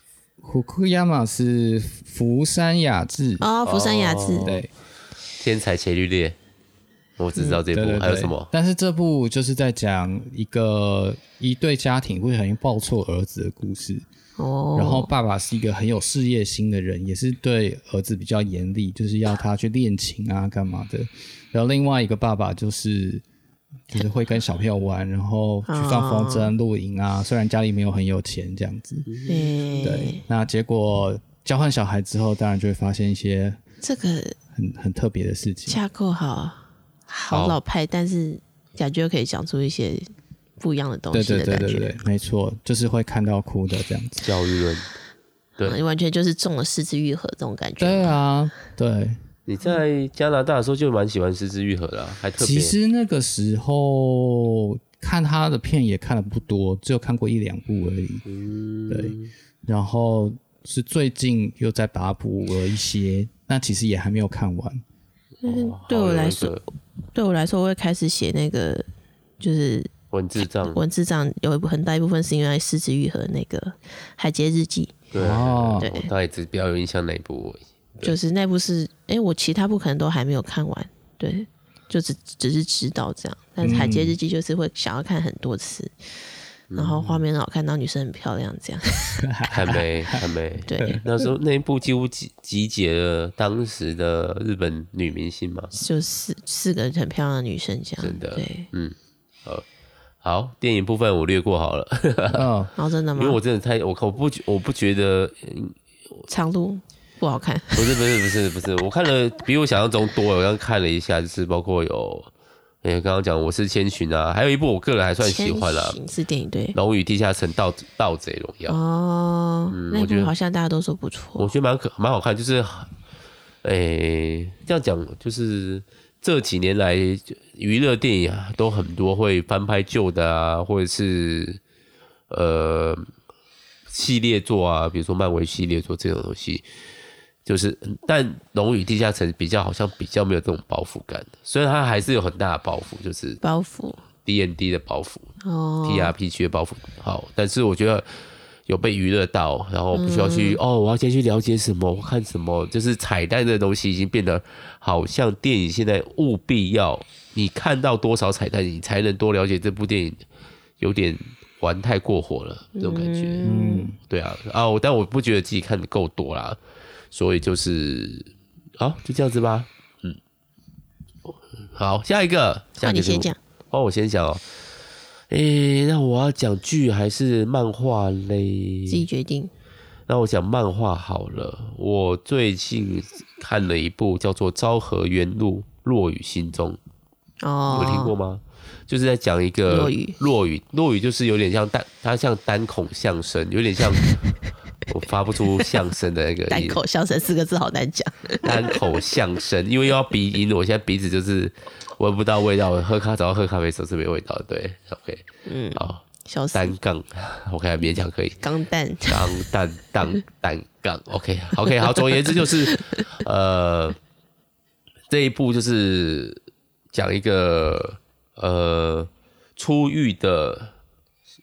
福库亚马是福山雅治，哦，福山雅治，哦对，天才伽利略，我只知道这部，嗯对对对还有什么？但是这部就是在讲一个一对家庭不小心抱错儿子的故事。哦，然后爸爸是一个很有事业心的人，也是对儿子比较严厉，就是要他去练琴啊，干嘛的。然后另外一个爸爸就是就是会跟小朋友玩，然后去放哦风筝、露营啊，虽然家里没有很有钱这样子。哎对，那结果交换小孩之后，当然就会发现一些这个很很特别的事情。架构好好好老派，但是感觉可以讲出一些不一样的东对西对的对感对觉对，，没错，就是会看到哭的这样子。教育论。对嗯完全就是中了四肢愈合这种感觉。对啊，对，你在加拿大的时候就蛮喜欢失之愈合的啊、还特别其实那个时候看他的片也看的不多，只有看过一两部而已。嗯对，然后是最近又再把它补了一些，那其实也还没有看 完。但是哦嗯对好我有来那说个，对我来说，我会开始写那个，就是文字障文字上有一部很大一部分是因为四肢愈合那个《海街日记对，哦我大概只比较有印象那一部而已。》，就是那部是，哎、我其他部可能都还没有看完，对，就只只是知道这样。但是《海街日记》就是会想要看很多次，嗯然后画面很好看，然后女生很漂亮，这样。 还没，还没。对，那时候那一部几乎集集结了当时的日本女明星嘛，就四四个很漂亮的女生这样，真的对，嗯，好，好，电影部分我略过好了，嗯，然后真的因吗为？我真的太我靠，我不觉我不觉得，长路不好看，不是不是不是不是，我看了比我想象中多，我刚看了一下，就是包括有，哎、刚刚讲我是千寻啊，还有一部我个人还算喜欢啦、千寻是电影对龙与地下城盗盗贼荣耀》哦，那嗯我觉部得好像大家都说不错我，觉得蛮可蛮好看，就是，诶、这样讲就是这几年来娱乐电影啊，都很多会翻拍旧的啊，或者是呃系列作啊，比如说漫威系列作这种东西。就是，但《龙与地下城》比较好像比较没有这种包袱感，虽然它还是有很大的包袱，就是包袱 D N D 的包袱，哦， T R P G 的包袱好，但是我觉得有被娱乐到，然后不需要嗯去、哦，我要先去了解什么，我看什么，就是彩蛋的东西已经变得好像电影现在务必要你看到多少彩蛋，你才能多了解这部电影，有点玩太过火了这种感觉。嗯，对啊，啊，我但我不觉得自己看的够多啦，所以就是好、就这样子吧。嗯，好，下一个，下那一个你是先我讲，哦，我先想哦。诶、那我要讲剧还是漫画自己嘞？决定。那我讲漫画好了。我最近看了一部叫做《昭和元路落雨心中》，哦，有听过吗？就是在讲一个落语落雨，落雨就是有点像单，它像单孔相声，有点 像我发不出相声的那个单音口相声四个字好难讲，单口相声，因为又要鼻音，我现在鼻子就是闻不到味道。我喝咖早上喝咖啡的时候是没味道的，对，OK，嗯，好，笑死，单杠，OK，勉强可以。钢 蛋当当当单 杠，OK OK，好，总而言之就是，呃，这一部就是讲一个呃出狱的